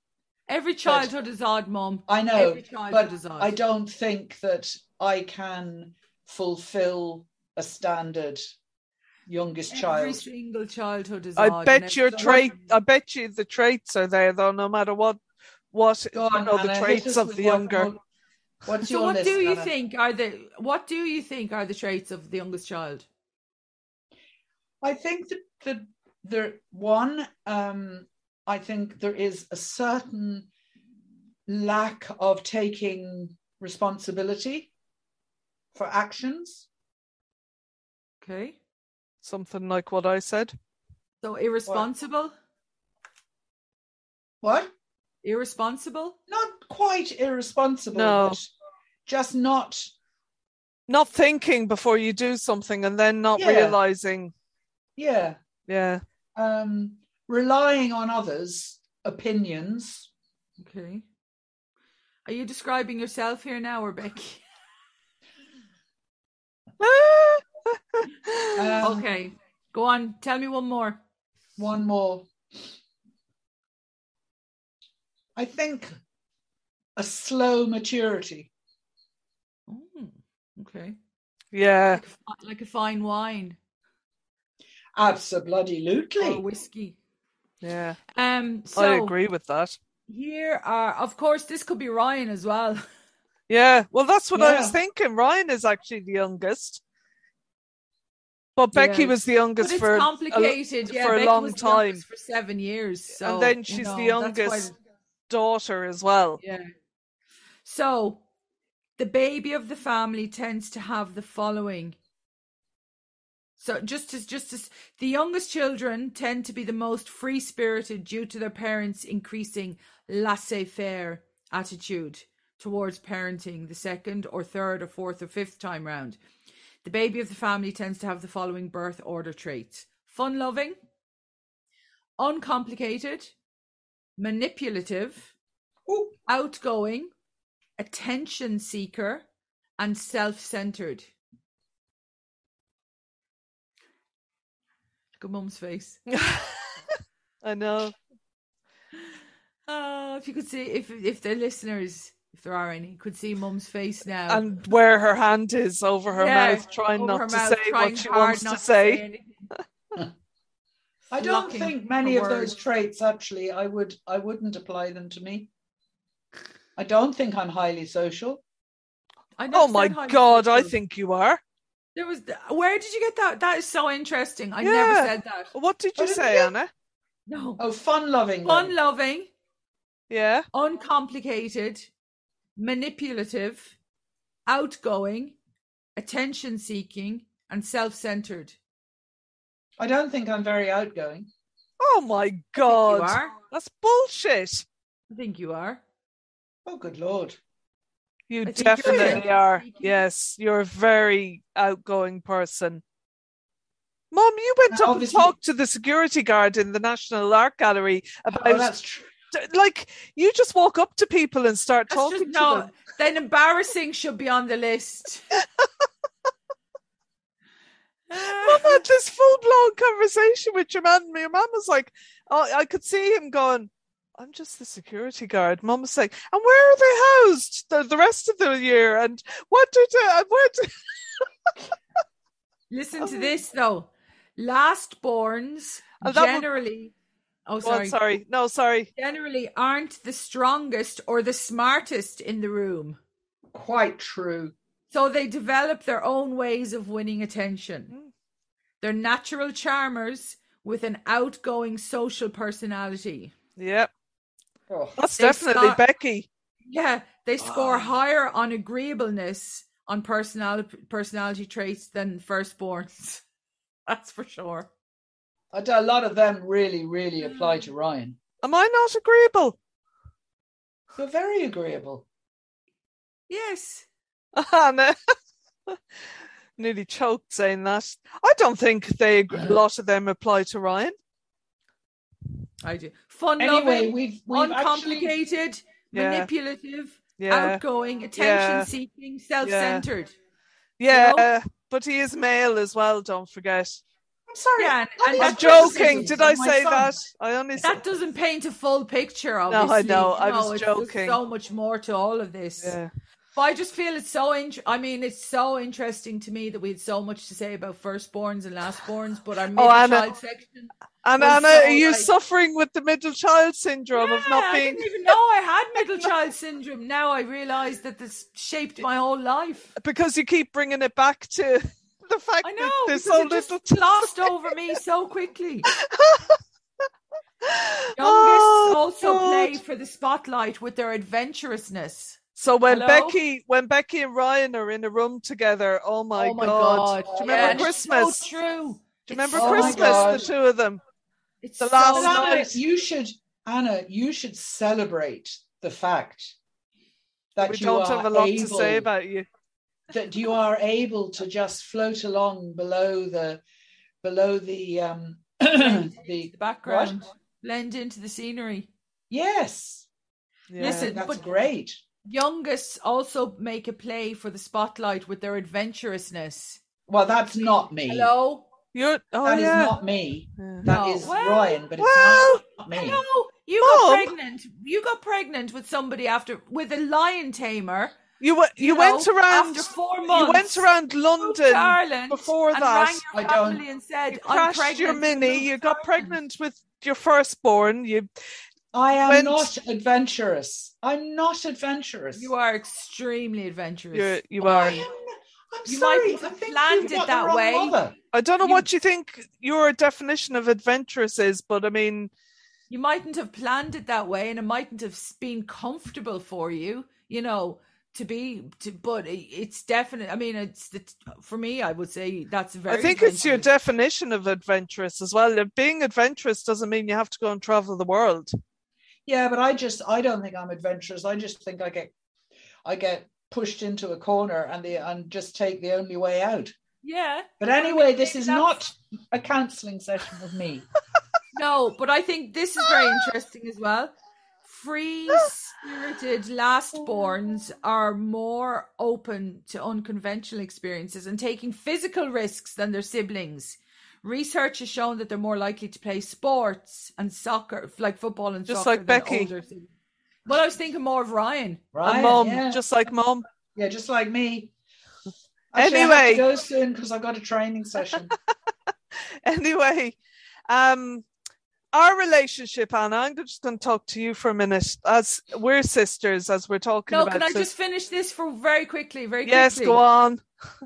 Every childhood is odd, Mum. I know, Every childhood but is odd. I don't think that I can fulfill a standard youngest Every child. single childhood is odd. I and bet every your so- trait. I bet you the traits are there though, no matter what. What Go you on, know, the Anna, hit us traits of with the one younger. more. What's So your what list, do you Anna? think are the what do you think are the traits of the youngest child? I think that the there one, um, I think there is a certain lack of taking responsibility for actions. Okay. Something like what I said. So irresponsible? What? Irresponsible? Not quite irresponsible, No. but just not Not thinking before you do something and then not Yeah. realizing. yeah. Yeah. Um relying on others' opinions. Okay. Are you describing yourself here now or Becky? Uh, Um, okay. Go on. Tell me one more. one more. I think a slow maturity. Mm, okay. yeah. Like a, fi- like a fine wine or Absolutely. whiskey. Yeah. Um so I agree with that. here are of course this could be Ryan as well. Yeah. Well, that's what I was Yeah. thinking. Ryan is actually the youngest. But Becky Yeah. was the youngest But it's for a lo- complicated. yeah, for a Becky long was the youngest time. for seven years. So, and then you she's know, the that's quite- youngest daughter as well. yeah. So the baby of the family tends to have the following. So just as just as the youngest children tend to be the most free spirited due to their parents' increasing laissez faire attitude towards parenting the second or third or fourth or fifth time round. The baby of the family tends to have the following birth order traits fun loving, uncomplicated, manipulative, Ooh. outgoing, attention seeker, and self centered. Look at mum's face. I know. Oh, if you could see, if if the listeners, if there are any, could see mum's face now. And where her hand is over her Yeah, mouth, trying over not her to mouth, say trying what she hard wants to not say. anything. I don't Locking think for many of those words. traits, traits actually I would I wouldn't apply them to me. I don't think I'm highly social. I never Oh said my highly God, I social. think you are. there was. Where did you get that? That is so interesting. I never Yeah. said that. What did you Oh, didn't say, you? Anna? No, Oh, fun loving. fun loving, Yeah. uncomplicated, manipulative, outgoing, attention seeking, and self centered. I don't think I'm very outgoing. Oh my You God. are. That's bullshit. I think you are. Oh, good lord. You I think you're definitely very are. cheeky. Yes, you're a very outgoing person. Mom, you went Now, up and obviously- talked to the security guard in the National Art Gallery Oh, about, that's true. like, you just walk up to people and start That's talking just to no. them. Then embarrassing should be on the list. Mum had this full blown conversation with your man. Your mum was like, oh, I could see him going, I'm just the security guard. Mum was saying, and where are they housed the, the rest of the year? And what do they, and where do, Listen to Oh. this though. Last borns Oh, that would- generally. Oh, Oh, sorry. sorry. No, sorry. Generally, aren't the strongest or the smartest in the room. Quite true. So they develop their own ways of winning attention. Mm. They're natural charmers with an outgoing social personality. Yep. Oh, That's They've definitely got- Becky. Yeah, they score Ah. higher on agreeableness on personal personality traits than firstborns. That's for sure. I do- a lot of them really, really apply to Ryan. Am I not agreeable? You're very agreeable. Yes. Ah, no. Nearly choked saying that. I don't think they ag- a lot of them apply to Ryan. I do. Fun Anyway, loving, we've we've actually uncomplicated, Yeah. manipulative, Yeah, outgoing, attention Yeah. seeking, self centered. yeah. know? But he is male as well. Don't forget. I'm sorry. Yeah, and- bloody and I'm That's joking. criticisms Did of I my say son. that? I only said. That doesn't paint a full picture, I obviously. know, I You was it's- there's joking. So much more to all of this. Yeah. But I just feel it's so. In- I mean, it's so interesting to me that we had so much to say about firstborns and lastborns, Oh, but our middle Anna. child section. And Well, Anna, so, are you like- suffering with the middle child syndrome of not Yeah, I being? didn't even know I had middle child syndrome. Now I realise that this shaped my whole life. Because you keep bringing it back to the fact I know that there's because so it just little. glossed over me so quickly. Youngest Oh, also God. play for the spotlight with their adventurousness. So when Hello? Becky, when Becky and Ryan are in a room together, oh my, oh my god. god! Do you Yeah, remember and it's Christmas? So true. Do you remember Oh my God. Christmas? The two of them. It's The so last But night? Anna, nice. you should Anna, you should celebrate the fact that We you don't are have a lot able, to say about you. that you are able to just float along below the below the um the the background, blend into the scenery. yes. Yeah. I think Listen, that's but- great. Youngists also make a play for the spotlight with their adventurousness. Well, that's not me. That Hello, you're. Oh is yeah. not me. Yeah. That No. is Well- Ryan, but it's well, not me. hello. You Mom. got pregnant. You got pregnant with somebody after with a lion tamer. You went. You, You, went know, around. after four months. You went around moved to London. Ireland before and that. Rang your I don't- family and said, You "I'm crashed pregnant." your moved mini. to You got Ireland." pregnant with your firstborn. You. I am Went- not adventurous. I'm not adventurous. You are extremely adventurous. You're, you I are. am. I'm You might sorry. have I think planned you've it got the that wrong way. mother. I don't know You- what you think your definition of adventurous is, but I mean, you mightn't have planned it that way and it mightn't have s- been comfortable for you you know to be to, but i- it's definite i mean it's the, for me i would say that's very I think it's your adventurous. definition of adventurous as well. That Being adventurous doesn't mean you have to go and travel the world. Yeah, but I just I don't think I'm adventurous. I just think I get I get pushed into a corner and the and just take the only way out. yeah But anyway, this maybe is not that's- a counselling session with me. no but i think this is very interesting as well free spirited lastborns are more open to unconventional experiences and taking physical risks than their siblings Research has shown that they're more likely to play sports and soccer, like football and Just soccer, like than Becky. older siblings. Well, I was thinking more of Ryan. And Right? mom, yeah. just like mom. yeah, just like me. Actually, I have Anyway. to go soon because I've got a training session. Anyway, um, our relationship, Anna. I'm just going to talk to you for a minute, as we're sisters, as we're talking No, about. can I sis- just finish this for very quickly? Very quickly. yes, go on.